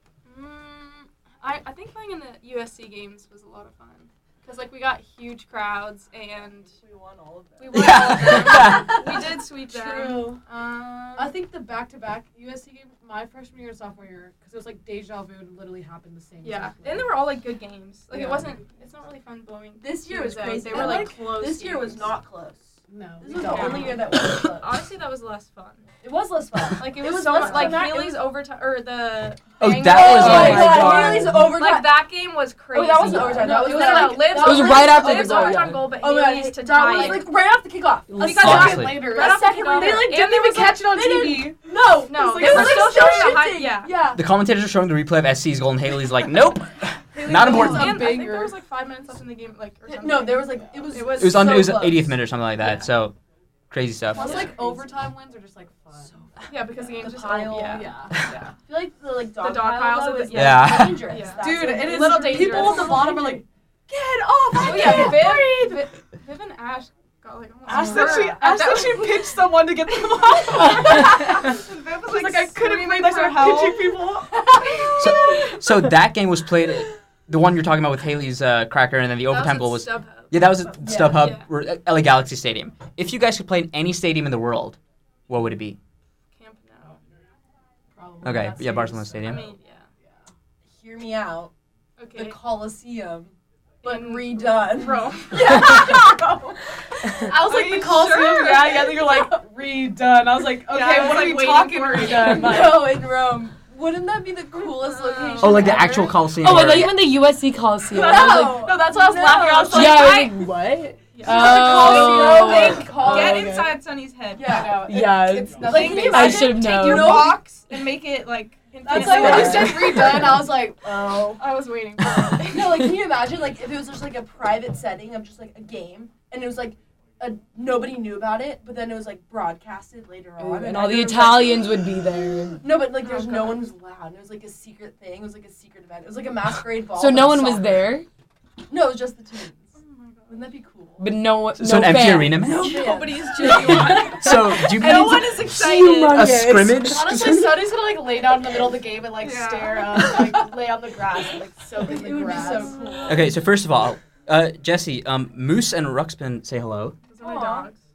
Mm, I, I think playing in the USC games was a lot of fun because like we got huge crowds and We won all of we them. won all of them. we did sweep them. True. Um, I think the back-to-back USC game, my freshman year and sophomore year, because it was like deja vu and literally happened the same. yeah, exact way. and they were all like good games. Like Yeah. it wasn't. It's not really fun blowing. This year was teams out. crazy. uh, They were And, like close. This year was games. not close. no. This we was the don't. only year that was close. Honestly, that was less fun. It was less fun. Like it It was, was so less much. fun. Like Not- it Haley's overtime or the. Oh, Bang- that was Oh like my God. Haley's overtime. Like that game was Oh, crazy. that wasn't overtime. That No, was no, like- no, Liv's that was overtime- right after the Liv's goal, overtime yeah. goal, but oh my Haley's god, to that tie. was it. like right off the kickoff. We got Honestly. it later. Later. Right off the kickoff. Second one, they, like, And didn't they even was, like, catch it on they didn't- TV. No, No, they were it It's like was still like showing still a high. shooting. Yeah. yeah. the commentators are showing the replay of SC's goal, and Haley's like, nope. Not Haley's important. And was a I think banger. there was like five minutes left in the game, like or something. No, there was like it was. It was It was on. so it was close. 80th minute or something like that. Yeah. So crazy stuff. Plus, Yeah. like overtime wins are just like fun. So yeah because the game The was just pile, yeah. yeah. yeah. I feel like the like dog, dog pile piles though of the- is, yeah. like, Yeah. dangerous. That's Dude, what- it is. little people at dangerous. the bottom are like, get off! I Oh can't yeah, breathe. Viv, Viv, Viv and Ash got like almost Ash said hurt she, at Ash that said she pitched someone to get them off. And Viv was like, I couldn't believe they for were help. pitching people. So, so that game was played. The one you're talking about with Haley's uh, cracker, and then the That overtime goal at was. StubHub. Yeah, that was at Yeah. StubHub Yeah. or uh, LA Galaxy Stadium. If you guys could play in any stadium in the world, what would it be? Camp Nou. Probably Okay, not yeah, Barcelona I Stadium. mean, yeah. Hear me out. The Okay. Colosseum, but In redone. Rome. Yeah. I was Are like, the you Colosseum, sure? yeah, yeah. Then you're like, redone. I was like, okay, I was, what like, are we waiting talking for it. redone? Like, no, in Rome. Wouldn't that be the coolest Wow. location? Oh, like the ever? actual Coliseum. Oh, I where- thought you meant the USC Coliseum. No, I was like- no, that's why I was laughing. I was No. like, yeah, I I was like, what? Coliseum, Oh. like, Get Oh, okay. inside Sonny's head. Yeah. know, it- Yeah. It's nothing. Like, can you big. I imagine? should have known. Your No. box and make it like. That's That's like when you Yeah. said redone. I was like, oh. I was waiting. For it. No, like can you imagine like if it was just like a private setting of just like a game and it was like a, nobody knew about it, but then it was like broadcasted later on. and all everyone the was, like- Italians would be there. No, but like there's Oh, no God. one was loud. and It was like a secret thing. It was like a secret event. It was like a masquerade ball. So but no one soccer. was there, No, it was just the teams. Oh my god. Wouldn't that be cool? but no one. So no an empty fan. arena match. Yeah. Nobody is cheering you on. So do you And No mean it's one is humongous. excited. a Yes. scrimmage? Honestly, Sonny's gonna like lay down in the middle of the game and like Yeah. stare up, like lay on the grass and like soak in It the would be grass. so cool. Okay, so first of all, uh, Jesse, um, Moose and Ruxpin say hello. Those are my dogs.